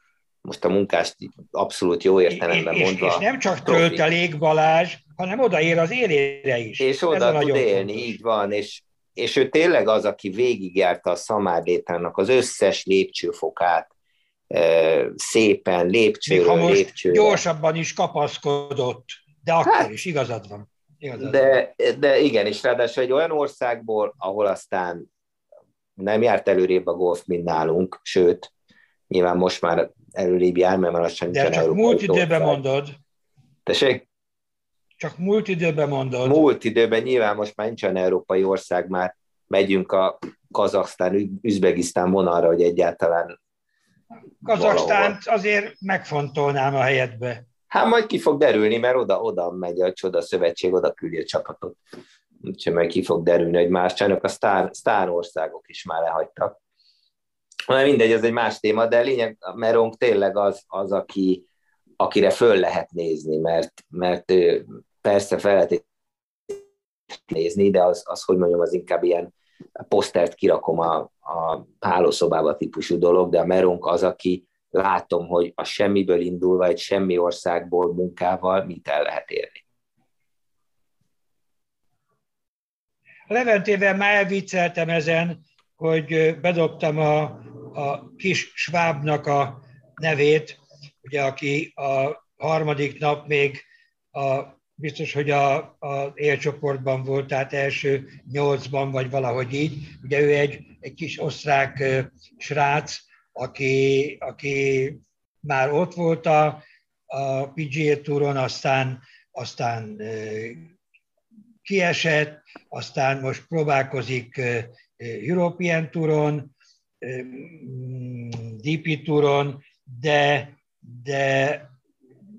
most a munkást abszolút jó értelemben és, mondva. És, nem csak töltelék Balázs, hanem odaér az élére is. És oda tud élni, fontos. így van, és, és ő tényleg az, aki végigjárta a szamárdétának az összes lépcsőfokát, szépen, lépcsőről Még ha lépcsőre. gyorsabban is kapaszkodott, de akkor hát, is igazad van. Igazad de, van. de igen, és ráadásul egy olyan országból, ahol aztán nem járt előrébb a golf, mint nálunk, sőt, nyilván most már előrébb jár, mert már lassan De csak múlt időben mondod. Tessék? Csak múlt időben mondod. Múlt időben nyilván most már nincsen európai ország, már megyünk a Kazaksztán, Üzbegisztán vonalra, hogy egyáltalán Kazaksztánt azért megfontolnám a helyetbe. Hát majd ki fog derülni, mert oda, oda megy a csoda szövetség, oda küldi a csapatot. Úgyhogy majd ki fog derülni, hogy más csinálnak, a sztár, sztár országok is már lehagytak. Na mindegy, ez egy más téma, de lényeg, Merong tényleg az, az aki, akire föl lehet nézni, mert, mert ő persze fel lehet nézni, de az, az, hogy mondjam, az inkább ilyen posztert kirakom a, a hálószobába típusú dolog, de a Merong az, aki látom, hogy a semmiből indulva, egy semmi országból munkával mit el lehet érni. Leventével már elvicceltem ezen, hogy bedobtam a, a kis Schwabnak a nevét, ugye, aki a harmadik nap még a, biztos, hogy a, a élcsoportban volt, tehát első nyolcban, vagy valahogy így. Ugye ő egy, egy kis osztrák srác, aki, aki már ott volt a, a PGA Touron, aztán, aztán kiesett, aztán most próbálkozik European Touron, DP Touron, de, de